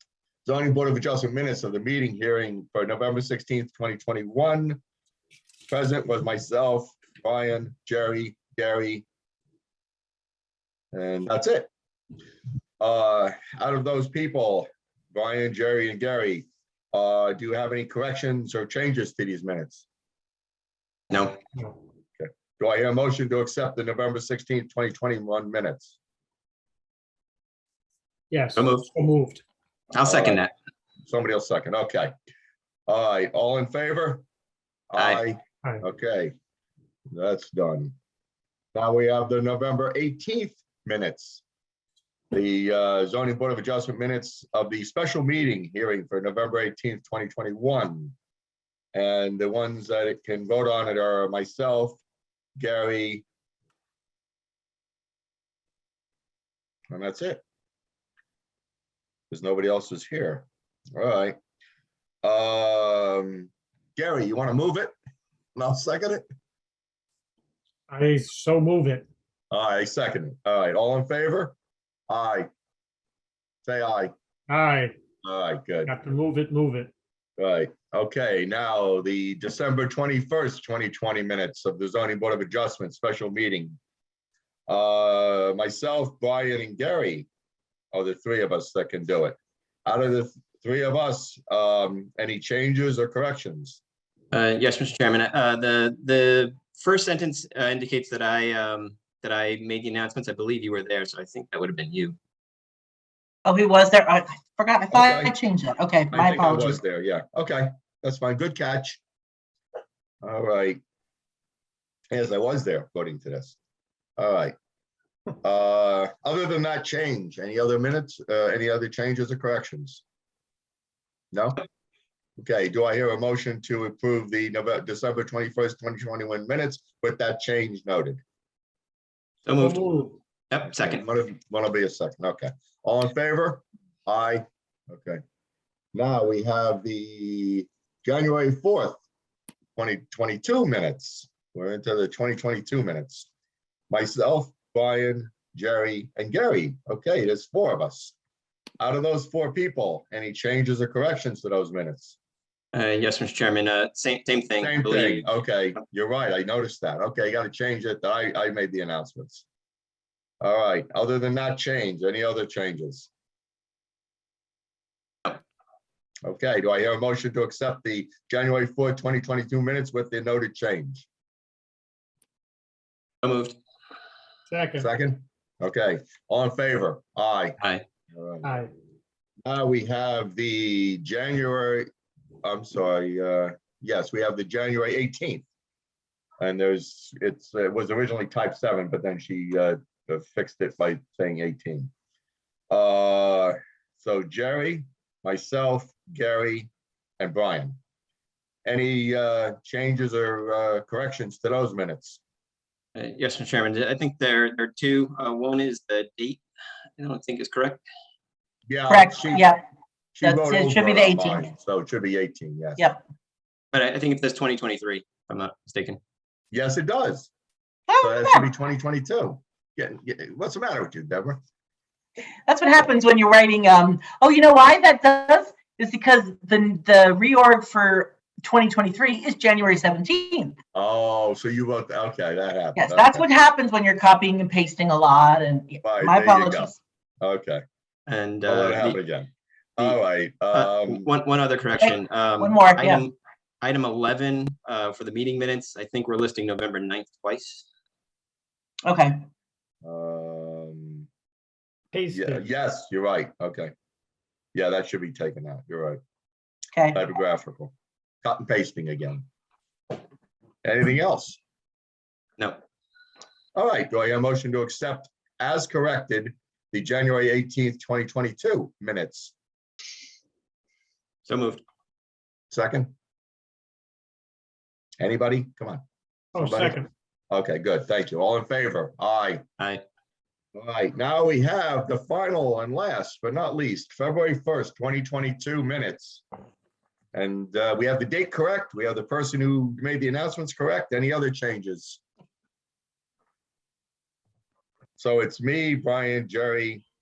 Zoning Board of Adjustment minutes of the meeting hearing for November sixteenth, twenty twenty-one. Present was myself, Brian, Jerry, Gary. And that's it. Uh, out of those people, Brian, Jerry, and Gary, uh, do you have any corrections or changes to these minutes? No, Do I hear a motion to accept the November sixteenth, twenty twenty-one minutes? Yes, so moved. so moved. I'll second that. Somebody else second, okay. All right, all in favor? Aye. Aye. Okay, that's done. Now we have the November eighteenth minutes. The uh, zoning board of adjustment minutes of the special meeting hearing for November eighteenth, twenty twenty-one. And the ones that it can vote on it are myself, Gary. And that's it. Because nobody else is here. All right. Um, Gary, you want to move it? And I'll second it. I so move it. All right, second it. All right, all in favor? Aye. Say aye. Aye, All right, good. All got to move it, move it. right. Okay, now the December twenty-first, twenty twenty minutes of the zoning board of adjustment special meeting. Uh, myself, Brian and Gary are the three of us that can do it. Out of the th- three of us, um, any changes or corrections? Uh, Yes, Mr. Chairman, uh, the, the first sentence uh, indicates that I, um, that I made the announcements. I believe you were there, so I think that would have been you. Oh, he was there. I forgot. I thought Okay. I changed that. Okay, I my think I was apologies. there, yeah. Okay, that's fine. Good catch. All right. Yes, I was there according to this. All right. Uh, other than that change, any other minutes, uh, any other changes or corrections? No? Okay, do I hear a motion to approve the November, December twenty-first, twenty twenty-one minutes with that change noted? So So moved. moved. Yep, second. One of, one will be a second, okay. All in favor? Aye, okay. Now we have the January fourth, twenty twenty-two minutes. We're into the twenty twenty-two minutes. Myself, Brian, Jerry, and Gary. Okay, there's four of us. Out of those four people, any changes or corrections to those minutes? Uh, Yes, Mr. Chairman, uh, same, same thing. I Same believe. thing, okay, you're right, I noticed that, okay, you gotta change it, I, I made the announcements. All right, other than that change, any other changes? Okay, do I hear a motion to accept the January fourth, twenty twenty-two minutes with the noted change? So moved. Second, Second, okay, all in favor, aye. Aye. All right. aye. Uh, we have the January, I'm sorry, uh, yes, we have the January eighteenth. And there's, it's, it was originally type seven, but then she, uh, fixed it by saying eighteen. Uh, so Jerry, myself, Gary, and Brian. Any, uh, changes or, uh, corrections to those minutes? Uh, Yes, Mr. Chairman, I think there, there are two. Uh, One is the date. I don't think is correct. Yeah. Correct. she- Yeah, she that's- wrote it should be over the on mine, 18th. So it should be eighteen, yes. Yeah. But I I think it says 2023, if I'm not mistaken. Yes, it does. So Oh, that should be twenty twenty-two. Yeah, yeah, what's the matter with you, Deborah? that's what happens when you're writing, um, oh, you know why that does? Is because the, the reorg for 2023 is January 17th. Oh, so you wrote, okay, that happened. Yes, that's okay, what happens when you're copying and pasting a lot and yeah, Right, my there you go. apologies. Okay, And. I'll uh, let Oh, it the- happen again. the- All right, Uh, um, One, one other correction. Um, one more, yeah. Item 11 uh, for the meeting minutes, I think we're listing November 9th twice. Okay, um, yeah, Pasted. yes, you're right, okay. Yeah, that should be taken out, you're right, okay. typographical, cut and pasting again. Anything else? No, All right, do I have a motion to accept as corrected the January eighteenth, twenty twenty-two minutes? so moved. Second? Anybody? Come on. Oh, second, Okay, good. Thank you. All in favor? Aye. Aye. All right, now we have the final and last but not least, February first, twenty twenty-two minutes. And uh, we have the date correct. We have the person who made the announcements correct. Any other changes? So it's me, Brian, Jerry,